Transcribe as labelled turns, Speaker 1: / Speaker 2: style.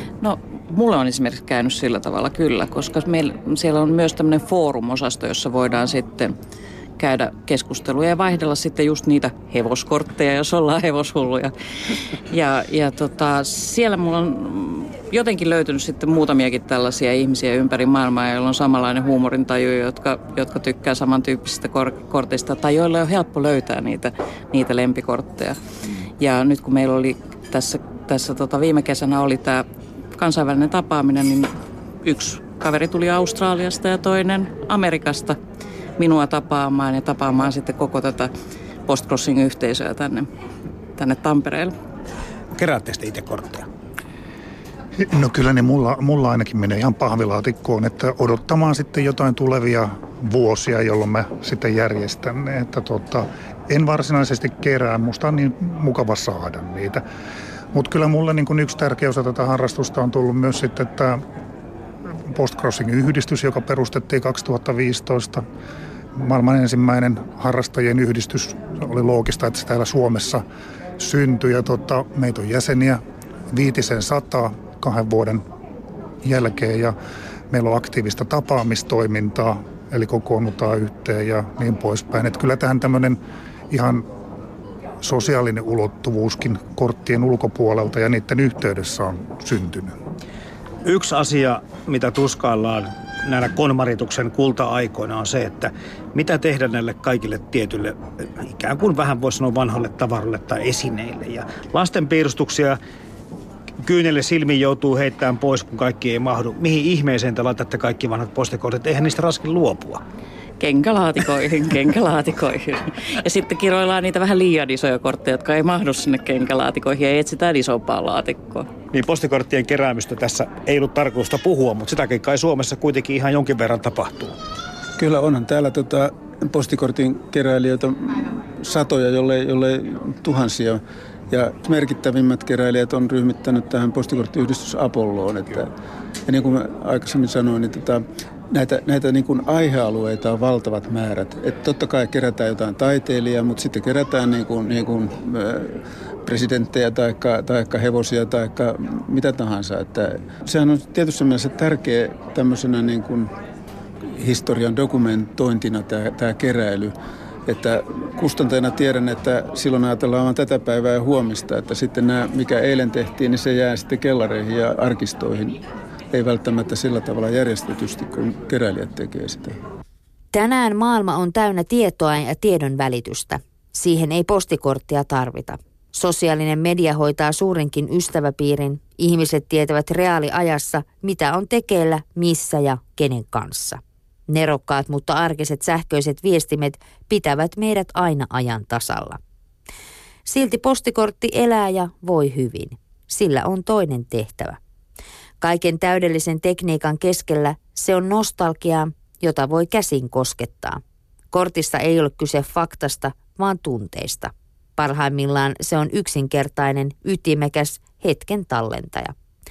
Speaker 1: No, mulla on esimerkiksi käynyt sillä tavalla kyllä, koska meillä, siellä on myös tämmöinen foorumosasto, jossa voidaan sitten käydä keskusteluja ja vaihdella sitten just niitä hevoskortteja, jos ollaan hevoshulluja. Ja, ja tota, siellä mulla on jotenkin löytynyt sitten muutamiakin tällaisia ihmisiä ympäri maailmaa, joilla on samanlainen huumorintaju, jotka, jotka tykkää samantyyppisistä kor- korteista tai joilla on helppo löytää niitä, niitä lempikortteja. Ja nyt kun meillä oli tässä, tässä tota viime kesänä oli tämä kansainvälinen tapaaminen, niin yksi kaveri tuli Australiasta ja toinen Amerikasta minua tapaamaan ja tapaamaan sitten koko tätä postcrossing-yhteisöä tänne, tänne Tampereelle.
Speaker 2: Keräätte itse kortteja?
Speaker 3: No kyllä ne mulla, mulla ainakin menee ihan pahvilaatikkoon, että odottamaan sitten jotain tulevia vuosia, jolloin mä sitten järjestän ne. Että tota, en varsinaisesti kerää, musta on niin mukava saada niitä. Mutta kyllä mulle niin yksi tärkeä osa tätä harrastusta on tullut myös sitten, että Postcrossing-yhdistys, joka perustettiin 2015. Maailman ensimmäinen harrastajien yhdistys. Oli loogista, että se täällä Suomessa syntyi. Ja tota, meitä on jäseniä viitisen sataa kahden vuoden jälkeen ja meillä on aktiivista tapaamistoimintaa, eli kokoonnutaan yhteen ja niin poispäin. Että kyllä tähän tämmöinen ihan sosiaalinen ulottuvuuskin korttien ulkopuolelta ja niiden yhteydessä on syntynyt.
Speaker 2: Yksi asia, mitä tuskaillaan näillä konmarituksen kulta-aikoina on se, että mitä tehdä näille kaikille tietyille ikään kuin vähän voisi sanoa vanhalle tavaralle tai esineille. Ja lasten piirustuksia kyynelle silmiin joutuu heittämään pois, kun kaikki ei mahdu. Mihin ihmeeseen te laitatte kaikki vanhat postikortit? Eihän niistä raskin luopua
Speaker 1: kenkälaatikoihin, kenkälaatikoihin. Ja sitten kiroillaan niitä vähän liian isoja kortteja, jotka ei mahdu sinne kenkälaatikoihin ja etsitään isompaa laatikkoa.
Speaker 2: Niin postikorttien keräämistä tässä ei ollut tarkoitusta puhua, mutta sitäkin kai Suomessa kuitenkin ihan jonkin verran tapahtuu.
Speaker 4: Kyllä onhan täällä tota postikortin keräilijöitä satoja, jolle, jolle tuhansia. Ja merkittävimmät keräilijät on ryhmittänyt tähän postikorttiyhdistys Apolloon. Että, ja niin kuin mä aikaisemmin sanoin, niin tota, näitä, näitä niin kuin aihealueita on valtavat määrät. Et totta kai kerätään jotain taiteilijaa, mutta sitten kerätään niin kuin, niin kuin, presidenttejä tai taikka hevosia tai mitä tahansa. Että sehän on tietysti mielessä tärkeä tämmöisenä niin kuin historian dokumentointina tämä, tämä keräily. Että kustantajana tiedän, että silloin ajatellaan vain tätä päivää ja huomista, että sitten nämä, mikä eilen tehtiin, niin se jää sitten kellareihin ja arkistoihin ei välttämättä sillä tavalla järjestetysti, kun keräilijät tekee sitä.
Speaker 5: Tänään maailma on täynnä tietoa ja tiedon välitystä. Siihen ei postikorttia tarvita. Sosiaalinen media hoitaa suurinkin ystäväpiirin. Ihmiset tietävät reaaliajassa, mitä on tekeillä, missä ja kenen kanssa. Nerokkaat, mutta arkiset sähköiset viestimet pitävät meidät aina ajan tasalla. Silti postikortti elää ja voi hyvin. Sillä on toinen tehtävä – Kaiken täydellisen tekniikan keskellä se on nostalgiaa, jota voi käsin koskettaa. Kortista ei ole kyse faktasta, vaan tunteista. Parhaimmillaan se on yksinkertainen, ytimekäs hetken tallentaja.